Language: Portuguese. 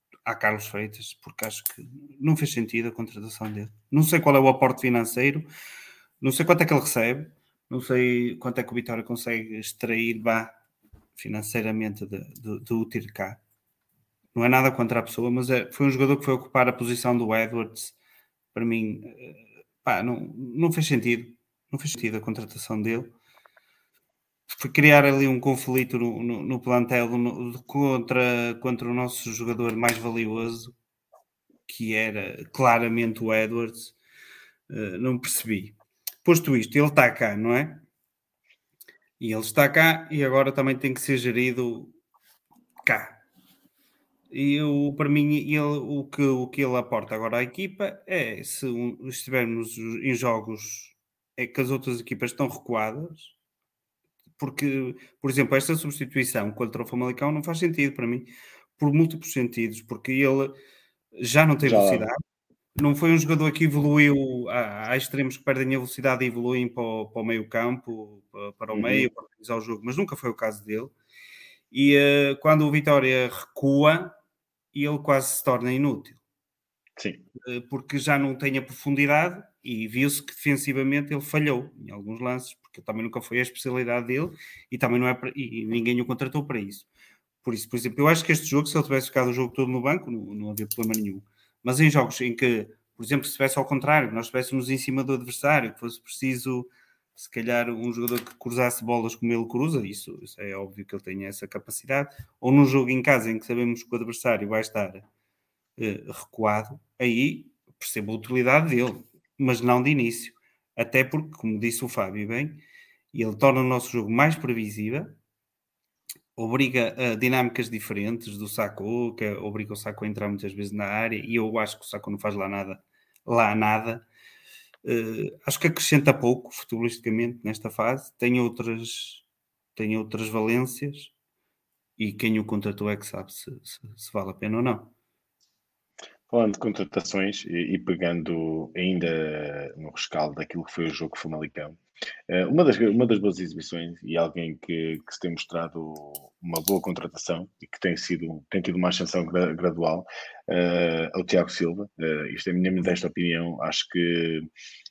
a Carlos Freitas, porque acho que não fez sentido a contratação dele. Não sei qual é o aporte financeiro, não sei quanto é que ele recebe, não sei quanto é que o Vitória consegue extrair vá, financeiramente de, o ter cá. Não é nada contra a pessoa, mas é, foi um jogador que foi ocupar a posição do Edwards para mim, eh, pá, não, não fez sentido. Não fez sentido a contratação dele. Foi criar ali um conflito no, no, no plantel no, contra, contra o nosso jogador mais valioso, que era claramente o Edwards. Uh, não percebi. Posto isto, ele está cá, não é? E ele está cá e agora também tem que ser gerido cá. E o, para mim, ele, o, que, o que ele aporta agora à equipa é se um, estivermos em jogos é que as outras equipas estão recuadas, porque, por exemplo, esta substituição contra o Famalicão não faz sentido para mim, por múltiplos sentidos, porque ele já não tem já. velocidade, não foi um jogador que evoluiu, há, há extremos que perdem a velocidade e evoluem para o, para o meio campo, para, para o uhum. meio, para organizar o jogo, mas nunca foi o caso dele. E uh, quando o Vitória recua, ele quase se torna inútil. Sim. Eh, porque já não tem a profundidade e viu-se que defensivamente ele falhou em alguns lances, porque também nunca foi a especialidade dele e também não é para, e ninguém o contratou para isso. Por isso, por exemplo, eu acho que este jogo, se ele tivesse ficado o jogo todo no banco, não, não havia problema nenhum. Mas em jogos em que, por exemplo, se estivesse ao contrário, nós estivéssemos em cima do adversário, que fosse preciso se calhar um jogador que cruzasse bolas como ele cruza, isso, isso, é óbvio que ele tenha essa capacidade, ou num jogo em casa em que sabemos que o adversário vai estar eh, recuado, aí percebo a utilidade dele, mas não de início. Até porque, como disse o Fábio bem, ele torna o nosso jogo mais previsível, obriga a dinâmicas diferentes do Saco, que obriga o Saco a entrar muitas vezes na área, e eu acho que o Saco não faz lá nada, lá nada, Uh, acho que acrescenta pouco futebolisticamente nesta fase. Tem outras, tem outras valências e quem o contratou é que sabe se, se, se vale a pena ou não. Falando de contratações e, pegando ainda no rescaldo daquilo que foi o jogo Famalicão, uh, uma, das, uma das boas exibições e alguém que, que se tem mostrado uma boa contratação e que tem, sido, tem tido uma ascensão gra, gradual uh, é o Tiago Silva. Uh, isto é a minha modesta opinião. Acho que